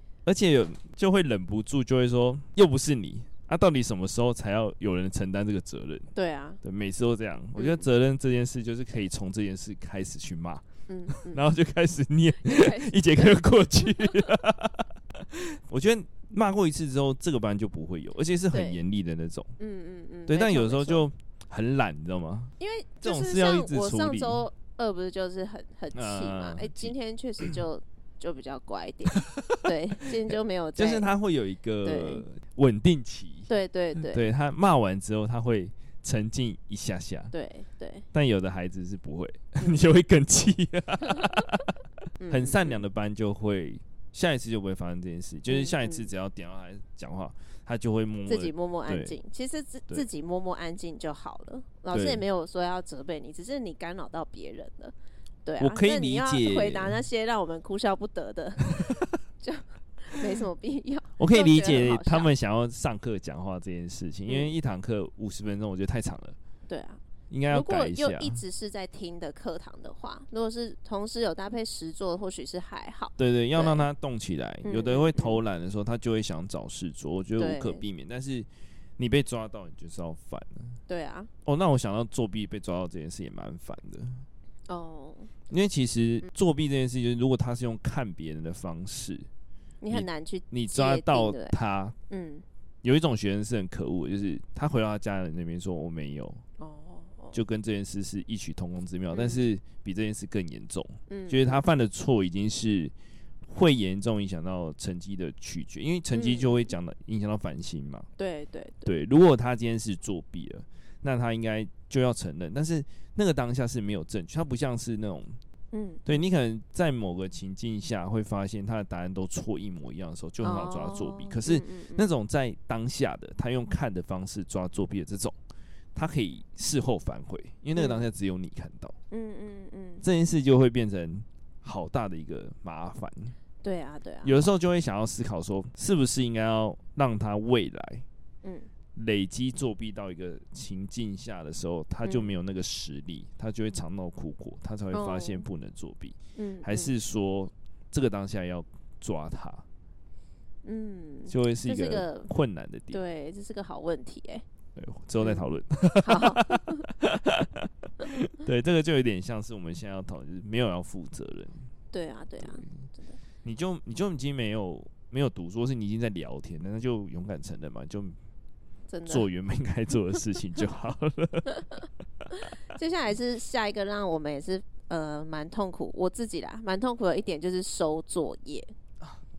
而且有就会忍不住就会说，又不是你，那、到底什么时候才要有人承担这个责任？对啊，对，每次都这样。我觉得嗯责任这件事就是可以从这件事开始去骂，嗯嗯，然后就开始念，对一节课就 过去了。我觉得骂过一次之后，这个班就不会有，而且是很对严厉的那种。嗯嗯嗯，对，没但错有时候没错就很懒，你知道吗？因为这就种是事要一像直我处上理周二不是就是很很气嘛？嗯哎、今天确实 就就比较乖一点，对，今天就没有就在，是他会有一个对稳定期，对对对嗯对他骂完之后，他会沉静一下下，对对，但有的孩子是不会， 你就会更气。嗯很善良，的班就会下一次就不会发生这件事，就是嗯下一次嗯只要点到他讲话，他就会嗯默默自己地默默安对静。其实自对自己默默安静就好了，老师对也没有说要责备你，只是你干扰到别人了。对啊，我可以那你理要解回答那些让我们哭笑不得的， 就没什么必要。我可以都理觉得很解好他笑们想要上课讲话这件事情，因为嗯一堂课五十分钟，我觉得太长了，对啊，应该要如果改一下又。一直是在听的课堂的话，如果是同时有搭配实作，或许是还好。对对，要让对他动起来。嗯有的会嗯偷懒的时候，他就会想找事做，我觉得无对可避免。但是你被抓到，你就是要烦了。对啊，哦，那我想到作弊被抓到这件事也蛮烦的，哦，因为其实嗯作弊这件事，就是如果他是用看别人的方式，你很难去，你抓界定到对不对他，嗯，有一种学生是很可恶的，就是他回到他家人那边说我没有，哦，哦就跟这件事是异曲同工之妙，嗯但是比这件事更严重，嗯就是他犯的错已经是会严重影响到成绩的取决，因为成绩嗯就会讲到影响到繁星嘛。对对对，对，如果他今天是作弊了，那他应该就要承认，但是那个当下是没有证据，他不像是那种嗯，对你可能在某个情境下会发现他的答案都错一模一样的时候，就很好抓作弊，哦可是嗯嗯嗯那种在当下的他用看的方式抓作弊的这种，他可以事后反悔，因为那个嗯当下只有你看到，嗯嗯嗯，这件事就会变成好大的一个麻烦。对啊对啊，有的时候就会想要思考说，是不是应该要让他未来嗯累积作弊到一个情境下的时候，他就嗯没有那个实力，他就会尝到苦果，他才会发现哦不能作弊，嗯，还嗯是说这个当下要抓他，嗯，就会是一这是个个困难的点。对，这是个好问题哎，对，之后再 讨论。好， 对，这个就有点像是我们现在要讨论，就是没有要负责任，对啊对啊，你就你就已经没有没有读书，或是你已经在聊天了，那就勇敢承认嘛，你就啊真的。做原本该做的事情就好了。 接下来是下一个让我们也是呃蛮痛苦，我自己啦蛮痛苦的一点就是收作业，啊